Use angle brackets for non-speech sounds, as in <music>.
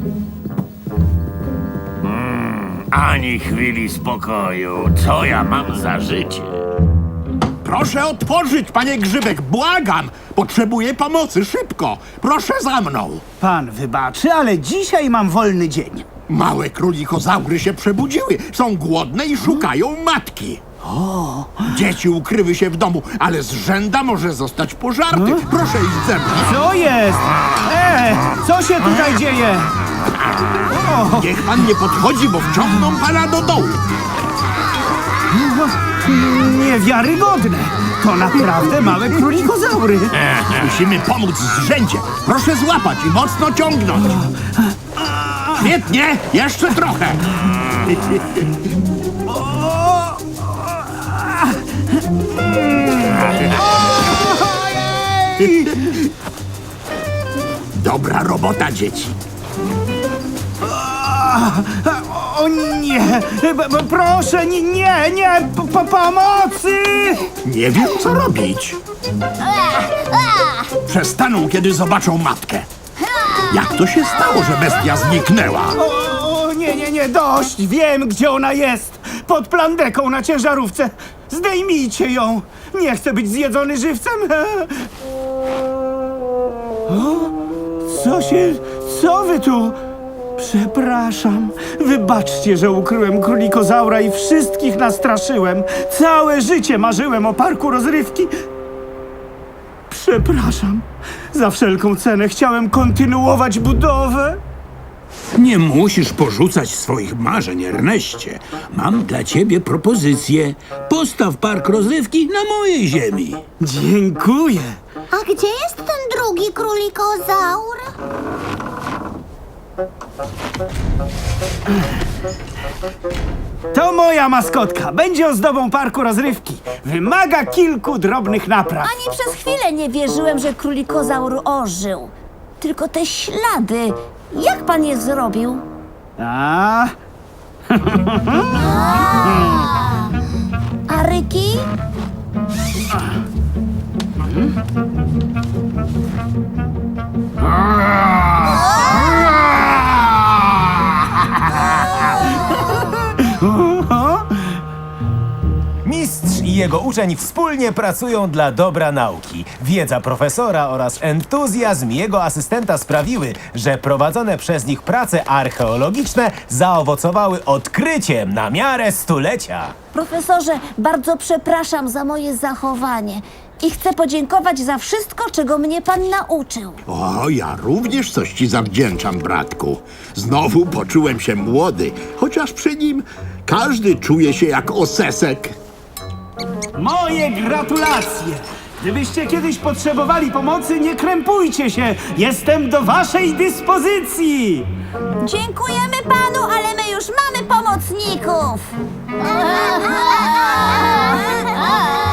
Ani chwili spokoju. Co ja mam za życie? Proszę otworzyć, panie Grzybek, błagam! Potrzebuję pomocy, szybko! Proszę za mną! Pan wybaczy, ale dzisiaj mam wolny dzień. Małe królikozaury się przebudziły, są głodne i szukają matki. Dzieci ukryły się w domu, ale z rzęda może zostać pożarty. Proszę iść ze mną. Co jest? E, co się tutaj dzieje? Niech pan nie podchodzi, bo wciągną pana do dołu. Niewiarygodne. To naprawdę małe królikozaury. <laughs> Musimy pomóc zrzędzie. Proszę złapać i mocno ciągnąć. Świetnie, jeszcze trochę. Dobra robota, dzieci. Nie! B- b- proszę, nie, nie, nie! P- p- pomocy! Nie wiem, co robić. Przestaną, kiedy zobaczą matkę. Jak to się stało, że bestia zniknęła? O, nie, nie, nie, dość! Wiem, gdzie ona jest! Pod plandeką na ciężarówce! Zdejmijcie ją! Nie chcę być zjedzony żywcem! <laughs> O, co się... co wy tu... Przepraszam. Wybaczcie, że ukryłem królikozaura i wszystkich nastraszyłem. Całe życie marzyłem o parku rozrywki. Przepraszam. Za wszelką cenę chciałem kontynuować budowę. Nie musisz porzucać swoich marzeń, Erneście. Mam dla ciebie propozycję. Postaw park rozrywki na mojej ziemi. Dziękuję. A gdzie jest ten drugi królikozaur? To moja maskotka. Będzie ozdobą parku rozrywki. Wymaga kilku drobnych napraw. Ani przez chwilę nie wierzyłem, że królikozaur ożył. Tylko te ślady. Jak pan je zrobił? A, A Ryki? Jego uczeń wspólnie pracują dla dobra nauki. Wiedza profesora oraz entuzjazm jego asystenta sprawiły, że prowadzone przez nich prace archeologiczne zaowocowały odkryciem na miarę stulecia. Profesorze, bardzo przepraszam za moje zachowanie i chcę podziękować za wszystko, czego mnie pan nauczył. O, ja również coś ci zawdzięczam, bratku. Znowu poczułem się młody, chociaż przy nim każdy czuje się jak osesek. Moje gratulacje. Gdybyście kiedyś potrzebowali pomocy, nie krępujcie się. Jestem do waszej dyspozycji. Dziękujemy panu, ale my już mamy pomocników.